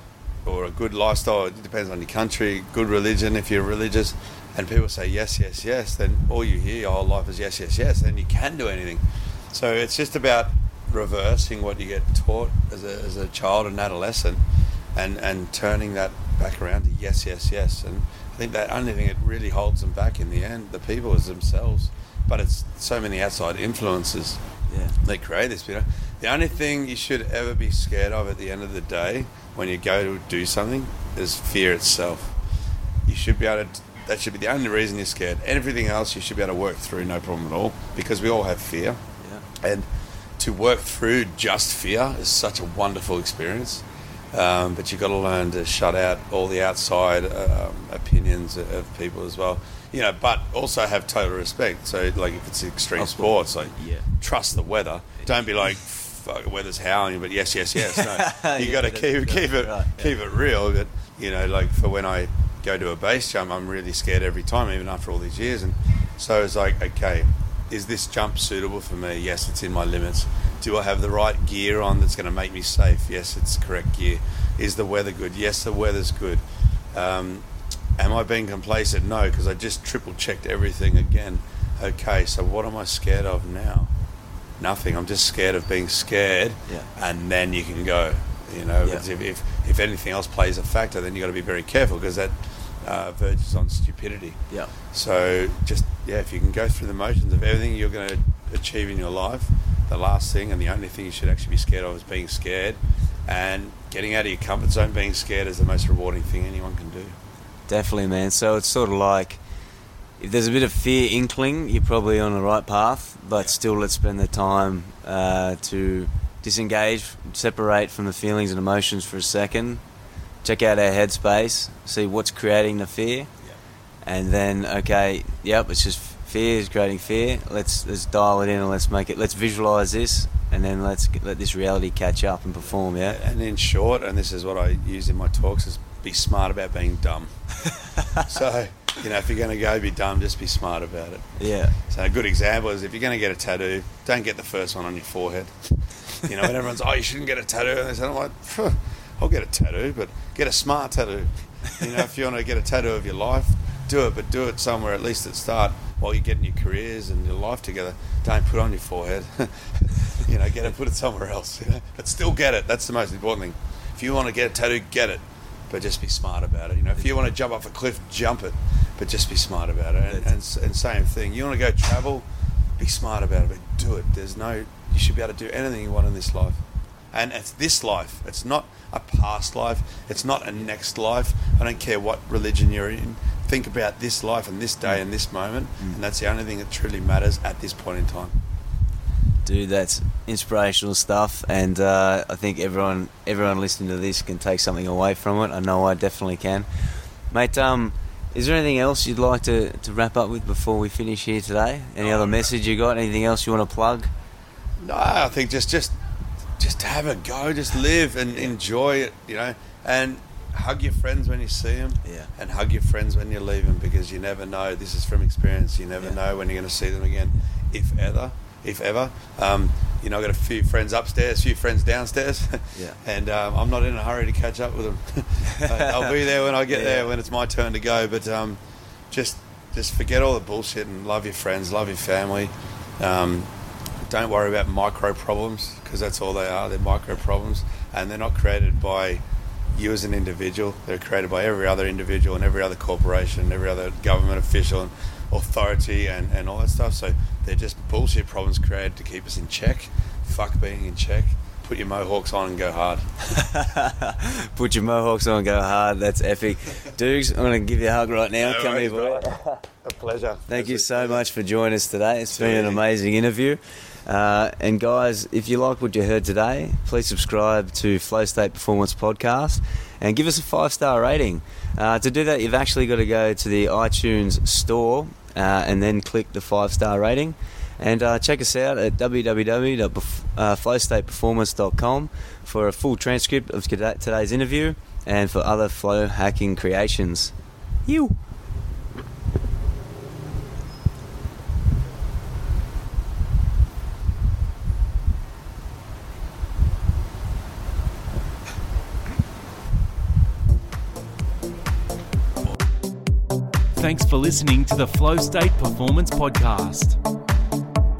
or a good lifestyle. It depends on your country, good religion. If you're religious, and people say yes, yes, yes, then all you hear your whole life is yes, yes, yes, and you can do anything. So it's just about reversing what you get taught as a, as a child and adolescent, and and turning that back around to yes, yes, yes. And I think that only thing that really holds them back in the end, the people is themselves. But it's so many outside influences Yeah. they create this. You know, the only thing you should ever be scared of at the end of the day when you go to do something is fear itself. You should be able to. That should be the only reason you're scared. Everything else you should be able to work through, no problem at all, because we all have fear. Yeah. And to work through just fear is such a wonderful experience. Um, but you've got to learn to shut out all the outside um, opinions of people as well. You know, but also have total respect. So, like, if it's extreme Of sports, like, Yeah. trust the weather. Don't be like, fuck, the weather's howling, but yes, yes, yes. No, you Yeah, got to keep keep it right, yeah. keep it real. But you know, like for when I go to a base jump, I'm really scared every time, even after all these years. And so it's like, okay, is this jump suitable for me? Yes, it's in my limits. Do I have the right gear on that's going to make me safe? Yes, it's correct gear. Is the weather good? Yes, the weather's good. Um, am I being complacent? No, because I just triple checked everything again. Okay, so what am I scared of now? Nothing. I'm just scared of being scared, Yeah. and then you can go. You know, Yeah. if, if if anything else plays a factor, then you got to be very careful because that uh, verges on stupidity. Yeah. So just yeah, if you can go through the motions of everything you're going to achieve in your life, the last thing and the only thing you should actually be scared of is being scared, and getting out of your comfort zone. Being scared is the most rewarding thing anyone can do. Definitely, man. So it's sort of like if there's a bit of fear inkling, you're probably on the right path, but still, let's spend the time uh, to disengage, separate from the feelings and emotions for a second, check out our headspace, see what's creating the fear, and then, okay, yep, it's just fear is creating fear. Let's let's dial it in and let's make it. Let's visualize this, and then let's get, let this reality catch up and perform. Yeah. And in short, and this is what I use in my talks, is be smart about being dumb. so you know, if you're going to go be dumb, just be smart about it. Yeah. So a good example is if you're going to get a tattoo, don't get the first one on your forehead. You know, when everyone's, oh, you shouldn't get a tattoo, and they say, I'm like, I'll get a tattoo, but get a smart tattoo. You know, if you want to get a tattoo of your life, do it, but do it somewhere at least at start while you're getting your careers and your life together. Don't put it on your forehead. you know, get it, put it somewhere else. You know, but still get it. That's the most important thing. If you want to get a tattoo, get it, but just be smart about it. You know, if you want to jump off a cliff, jump it, but just be smart about it. And, and, and same thing. You want to go travel, be smart about it, but do it. There's no, you should be able to do anything you want in this life. And it's this life. It's not a past life. It's not a next life. I don't care what religion you're in. Think about this life and this day and this moment. Mm. And that's the only thing that truly matters at this point in time. Dude, that's inspirational stuff, and uh, I think everyone everyone listening to this can take something away from it. I know I definitely can, mate. Um, is there anything else you'd like to, to wrap up with before we finish here today? Any other message you got? Anything else you want to plug? No, I think just just just have a go, just live and enjoy it, you know. And hug your friends when you see them, Yeah. and hug your friends when you leave them because you never know. This is from experience. You never Yeah. know when you're going to see them again, if ever, if ever. Um, you know, I've got a few friends upstairs, a few friends downstairs, Yeah. and um, I'm not in a hurry to catch up with them. I'll be there when I get Yeah. there when it's my turn to go. But um, just just forget all the bullshit and love your friends, love your family. Um, don't worry about micro problems because that's all they are. They're micro problems, and they're not created by you as an individual. They're created by every other individual and every other corporation, and every other government official and authority, and, and all that stuff. So they're just bullshit problems created to keep us in check. Fuck being in check. Put your mohawks on and go hard. Put your mohawks on, and go hard. That's epic. Douggs, I'm going to give you a hug right now. No Come here, boy. A pleasure. Thank you It's a- so much for joining us today. It's been an amazing interview. Uh, and guys, if you like what you heard today, please subscribe to Flow State Performance Podcast and give us a five star rating. Uh, to do that, you've actually got to go to the iTunes store uh, and then click the five star rating. And uh, check us out at www.flowstateperformance.com for a full transcript of today's interview and for other flow hacking creations. You. Thanks for listening to the Flow State Performance Podcast.